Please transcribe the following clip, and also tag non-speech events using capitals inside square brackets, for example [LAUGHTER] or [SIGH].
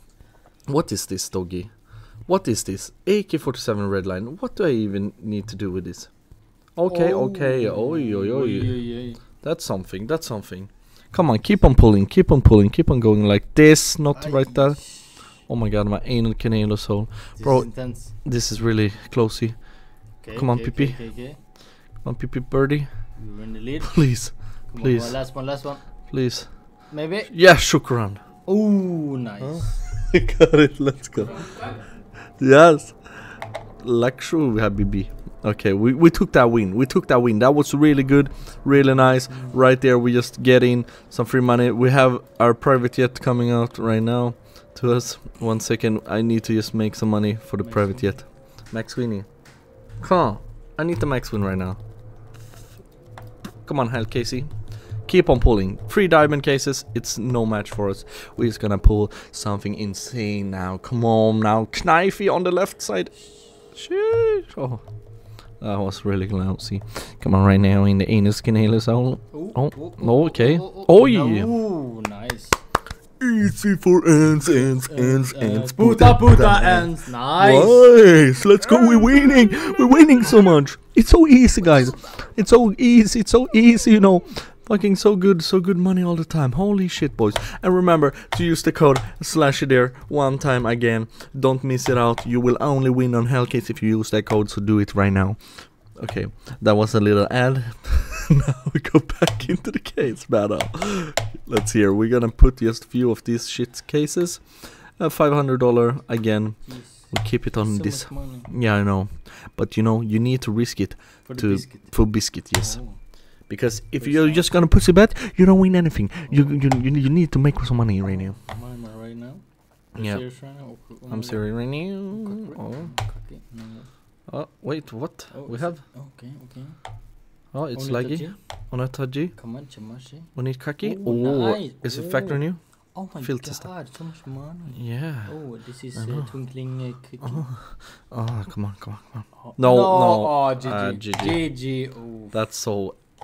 What is this, doggy? What is this? AK-47 redline. What do I even need to do with this? Okay, okay. Oi, oi, oi. oi. That's something. That's something. Come on, keep on pulling, keep on pulling, keep on going like this, not right there. Oh my god, my anal canal hole. This Bro. is intense. This is really closey. Okay, Come on, okay, Pippi. Okay, okay. Come on, Pippi Birdie. You're in the lead. Please, Come Please. on, last one, last one. please. Maybe. Yeah, shukran. Oh, nice. [LAUGHS] Got it, let's go. Yes. Lakshu Habibi. Okay, we, we took that win. We took that win. That was really good, really nice. Mm. Right there, we just get in some free money. We have our private jet coming out right now to us. One second, I need to just make some money for the Max private jet. Max Winnie. Come on, I need the max win right now. Come on, Hell Casey. Keep on pulling. Three diamond cases, it's no match for us. We're just gonna pull something insane now. Come on now. Knifey on the left side. Sheesh. Oh. That was really lousy. Come on right now in the anus canal zone. Oh, Oh, okay. Oh, yeah. Easy for ends, ants, ends, ends. Puta, puta, ends. Nice. Nice. Let's go. We're winning. We're winning so much. It's so easy, guys. It's so easy. It's so easy, you know. Fucking so good, so good money all the time. Holy shit, boys. And remember to use the code Zlashy one time again. Don't miss it out. You will only win on Hellcase if you use that code, so do it right now. Okay, that was a little ad. [LAUGHS] now we go back into the case battle. Let's hear. We're gonna put just a few of these shit cases. Uh, $500 again. Jeez. We keep it on So this. Yeah, I know. But you know, you need to risk it for to biscuit. for biscuit, yes. Oh. Because if Which you're one? just gonna put pussy bet, you don't win anything. You you you, you need to make some money right now. Am I- right now? Yeah. serious right now? I'm serious right now. Oh. No. oh wait, what? Oh, we have? Okay, okay. Oh, it's laggy. touchy? On a taji. Come on, Chamashi. On it kaki. Oh, Oh, nice. is it Oh. factor new? Oh my Filter stuff. god, so much money. Yeah. Oh, this is uh, twinkling uh, cookie. Oh, oh, come on, come on, come on. Oh, No, no, Oh, uh, GG. GG. GG. Oh, That's so